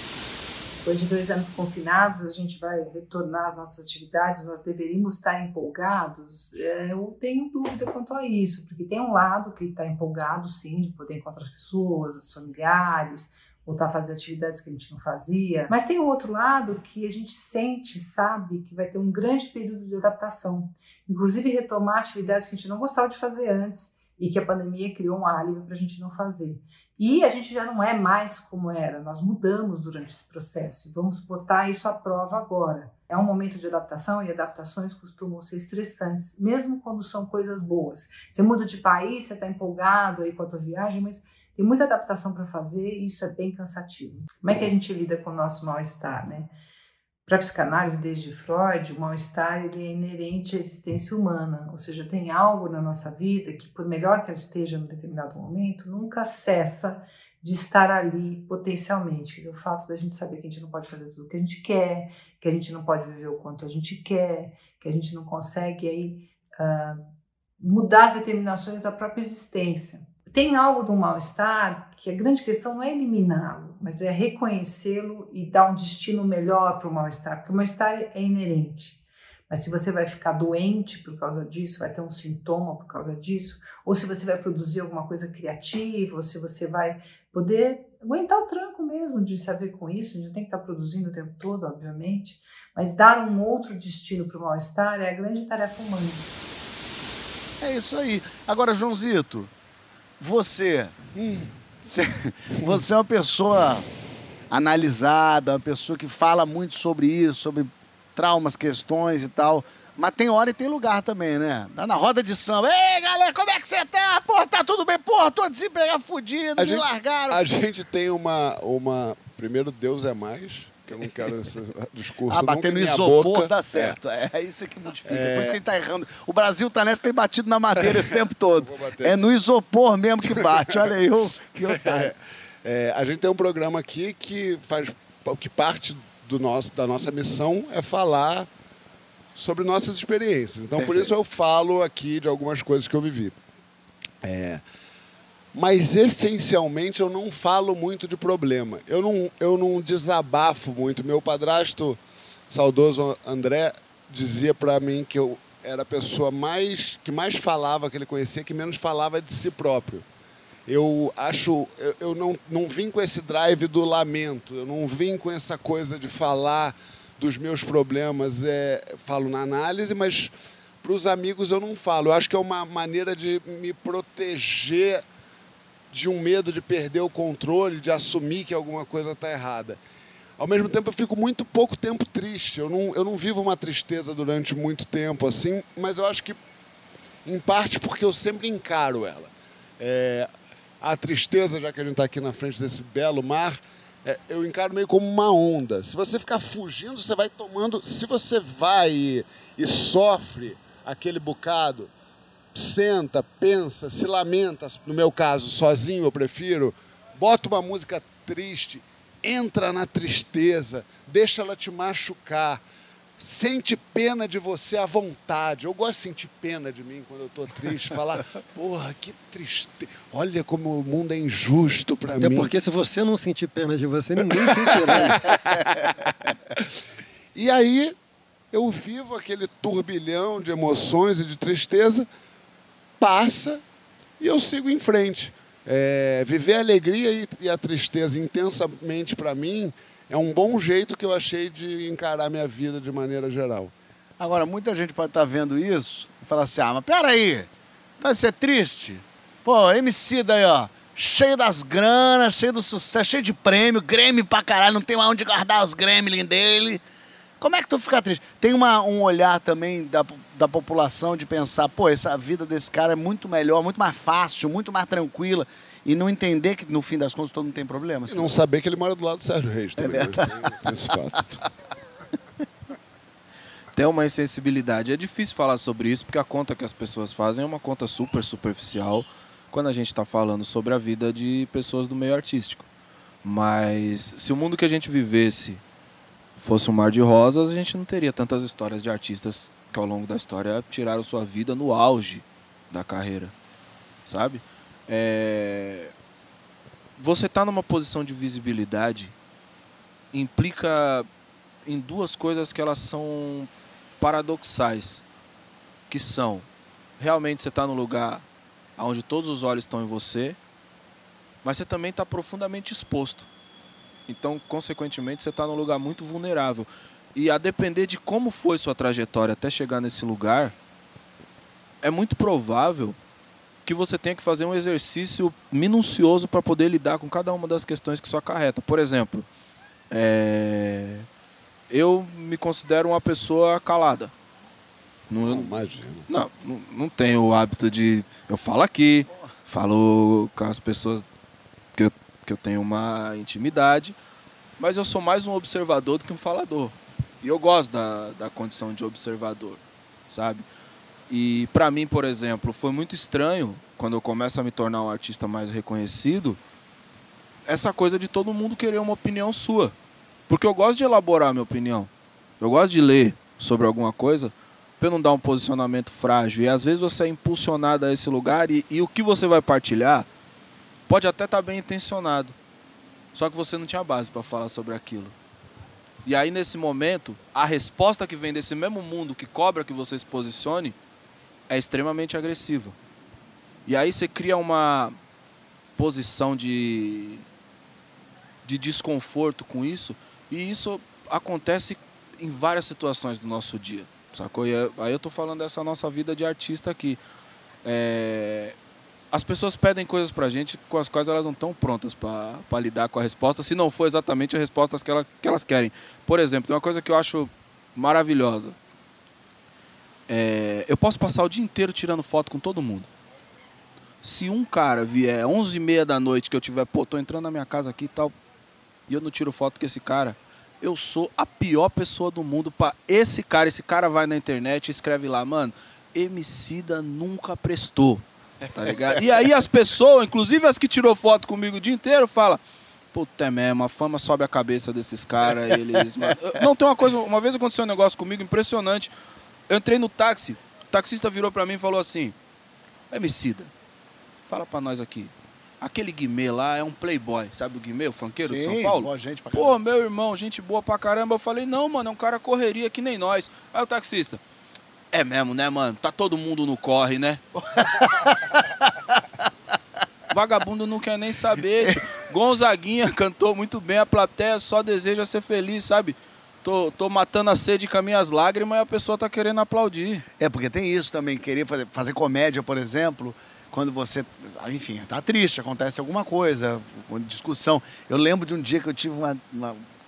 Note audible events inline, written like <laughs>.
depois de dois anos confinados, a gente vai retornar às nossas atividades, nós deveríamos estar empolgados? É, eu tenho dúvida quanto a isso, porque tem um lado que está empolgado, sim, de poder encontrar as pessoas, os familiares, voltar a fazer atividades que a gente não fazia, mas tem um outro lado que a gente sente, sabe, que vai ter um grande período de adaptação, inclusive retomar atividades que a gente não gostava de fazer antes e que a pandemia criou um álibi para a gente não fazer. E a gente já não é mais como era, nós mudamos durante esse processo e vamos botar isso à prova agora. É um momento de adaptação e adaptações costumam ser estressantes, mesmo quando são coisas boas. Você muda de país, você está empolgado aí com a tua viagem, mas tem muita adaptação para fazer e isso é bem cansativo. Como é que a gente lida com o nosso mal-estar, né? Para a psicanálise, desde Freud, o mal-estar ele é inerente à existência humana, ou seja, tem algo na nossa vida que, por melhor que ela esteja em determinado momento, nunca cessa de estar ali potencialmente. O fato da gente saber que a gente não pode fazer tudo o que a gente quer, que a gente não pode viver o quanto a gente quer, que a gente não consegue aí uh, mudar as determinações da própria existência. Tem algo do mal-estar que a grande questão não é eliminá-lo, mas é reconhecê-lo e dar um destino melhor para o mal-estar, porque o mal-estar é inerente. Mas se você vai ficar doente por causa disso, vai ter um sintoma por causa disso, ou se você vai produzir alguma coisa criativa, ou se você vai poder aguentar o tranco mesmo de se haver com isso, a gente tem que estar produzindo o tempo todo, obviamente, mas dar um outro destino para o mal-estar é a grande tarefa humana. É isso aí. Agora, Joãozito, você, você é uma pessoa analisada, uma pessoa que fala muito sobre isso, sobre traumas, questões e tal. Mas tem hora e tem lugar também, né? Tá na roda de samba. Ei, galera, como é que você tá? Pô, tá tudo bem? Porra, tô desempregado, fudido, a me gente, largaram. A gente tem uma, uma... Primeiro, Deus é mais que eu não quero esse discurso. Ah, bater no isopor boca. dá certo. É. é, isso que modifica. É... Por isso que ele tá errando. O Brasil tá nessa, tem batido na madeira esse tempo todo. <laughs> É no isopor mesmo que bate. Olha aí, o que otário. É, a gente tem um programa aqui que faz. que parte do nosso, da nossa missão é falar sobre nossas experiências. Então, Perfeito. por isso eu falo aqui de algumas coisas que eu vivi. É, mas essencialmente eu não falo muito de problema. Eu não, eu não desabafo muito. Meu padrasto, saudoso André, dizia para mim que eu era a pessoa mais que mais falava que ele conhecia, que menos falava de si próprio. Eu acho, eu, eu não, não vim com esse drive do lamento, eu não vim com essa coisa de falar dos meus problemas. É, falo na análise, mas para os amigos eu não falo. Eu acho que é uma maneira de me proteger de um medo de perder o controle, de assumir que alguma coisa está errada. Ao mesmo tempo, eu fico muito pouco tempo triste. Eu não, eu não vivo uma tristeza durante muito tempo, assim, mas eu acho que, em parte, porque eu sempre encaro ela. É, a tristeza, já que a gente está aqui na frente desse belo mar, é, eu encaro meio como uma onda. Se você ficar fugindo, você vai tomando. Se você vai e, e sofre aquele bocado, senta, pensa, se lamenta, no meu caso, sozinho eu prefiro, bota uma música triste, entra na tristeza, deixa ela te machucar. Sente pena de você à vontade. Eu gosto de sentir pena de mim quando eu estou triste. Falar, <laughs> porra, que tristeza. Olha como o mundo é injusto para mim. É porque se você não sentir pena de você, ninguém sentirá. <laughs> e aí, eu vivo aquele turbilhão de emoções e de tristeza passa e eu sigo em frente. É, viver a alegria e, e a tristeza intensamente para mim é um bom jeito que eu achei de encarar minha vida de maneira geral. Agora, muita gente pode estar tá vendo isso e falar assim: ah, mas peraí, então isso é triste? Pô, MC daí, ó, cheio das granas, cheio do sucesso, cheio de prêmio, Grêmio pra caralho, não tem mais onde guardar os Gremlin dele. Como é que tu fica triste? Tem uma, um olhar também da, da população de pensar, pô, essa vida desse cara é muito melhor, muito mais fácil, muito mais tranquila. E não entender que no fim das contas todo mundo tem problema. E não saber que ele mora do lado do Sérgio Reis é também. É verdade. Esse fato. <laughs> Tem uma insensibilidade. É difícil falar sobre isso porque a conta que as pessoas fazem é uma conta super superficial quando a gente está falando sobre a vida de pessoas do meio artístico. Mas se o mundo que a gente vivesse fosse um mar de rosas, a gente não teria tantas histórias de artistas que ao longo da história tiraram sua vida no auge da carreira, sabe? É... Você tá numa posição de visibilidade implica em duas coisas que elas são paradoxais, que são realmente você está no lugar onde todos os olhos estão em você, mas você também está profundamente exposto. Então, consequentemente, você está num lugar muito vulnerável. E a depender de como foi sua trajetória até chegar nesse lugar, é muito provável que você tenha que fazer um exercício minucioso para poder lidar com cada uma das questões que isso acarreta. Por exemplo, é... eu me considero uma pessoa calada. Não, não imagino. Não, não, tenho o hábito de. Eu falo aqui, falo com as pessoas que eu que eu tenho uma intimidade, mas eu sou mais um observador do que um falador. E eu gosto da, da condição de observador, sabe? E para mim, por exemplo, foi muito estranho quando eu começo a me tornar um artista mais reconhecido, essa coisa de todo mundo querer uma opinião sua. Porque eu gosto de elaborar minha opinião. Eu gosto de ler sobre alguma coisa para não dar um posicionamento frágil. E às vezes você é impulsionado a esse lugar e, e o que você vai partilhar pode até estar tá bem intencionado. Só que você não tinha base para falar sobre aquilo. E aí, nesse momento, a resposta que vem desse mesmo mundo que cobra que você se posicione é extremamente agressiva. E aí você cria uma posição de, de desconforto com isso, e isso acontece em várias situações do nosso dia, sacou? E aí eu tô falando dessa nossa vida de artista aqui. É, as pessoas pedem coisas pra gente com as quais elas não estão prontas para lidar com a resposta, se não for exatamente a resposta que, ela, que elas querem. Por exemplo, tem uma coisa que eu acho maravilhosa. É, eu posso passar o dia inteiro tirando foto com todo mundo. Se um cara vier 11 e meia da noite que eu tiver, pô, tô entrando na minha casa aqui e tal, e eu não tiro foto com esse cara, eu sou a pior pessoa do mundo para esse cara. Esse cara vai na internet e escreve lá, mano, Emicida nunca prestou. Tá ligado? e aí as pessoas, inclusive as que tirou foto comigo o dia inteiro, fala Puta é mesmo, a fama sobe a cabeça desses caras, eles. Não, tem uma coisa. Uma vez aconteceu um negócio comigo impressionante. Eu entrei no táxi, o taxista virou para mim e falou assim: Emicida, fala para nós aqui. Aquele Guimê lá é um playboy, sabe o Guimê, o funkeiro Sim, de São Paulo? Boa gente pra Pô, meu irmão, gente boa pra caramba. Eu falei, não, mano, é um cara correria que nem nós. Aí o taxista, é mesmo, né, mano? Tá todo mundo no corre, né? <laughs> Vagabundo não quer nem saber. Gonzaguinha <laughs> cantou muito bem, a plateia só deseja ser feliz, sabe? tô, tô matando a sede com as minhas lágrimas e a pessoa tá querendo aplaudir. É, porque tem isso também, querer fazer, fazer comédia, por exemplo, quando você, enfim, tá triste, acontece alguma coisa, discussão. Eu lembro de um dia que eu tive uma, uma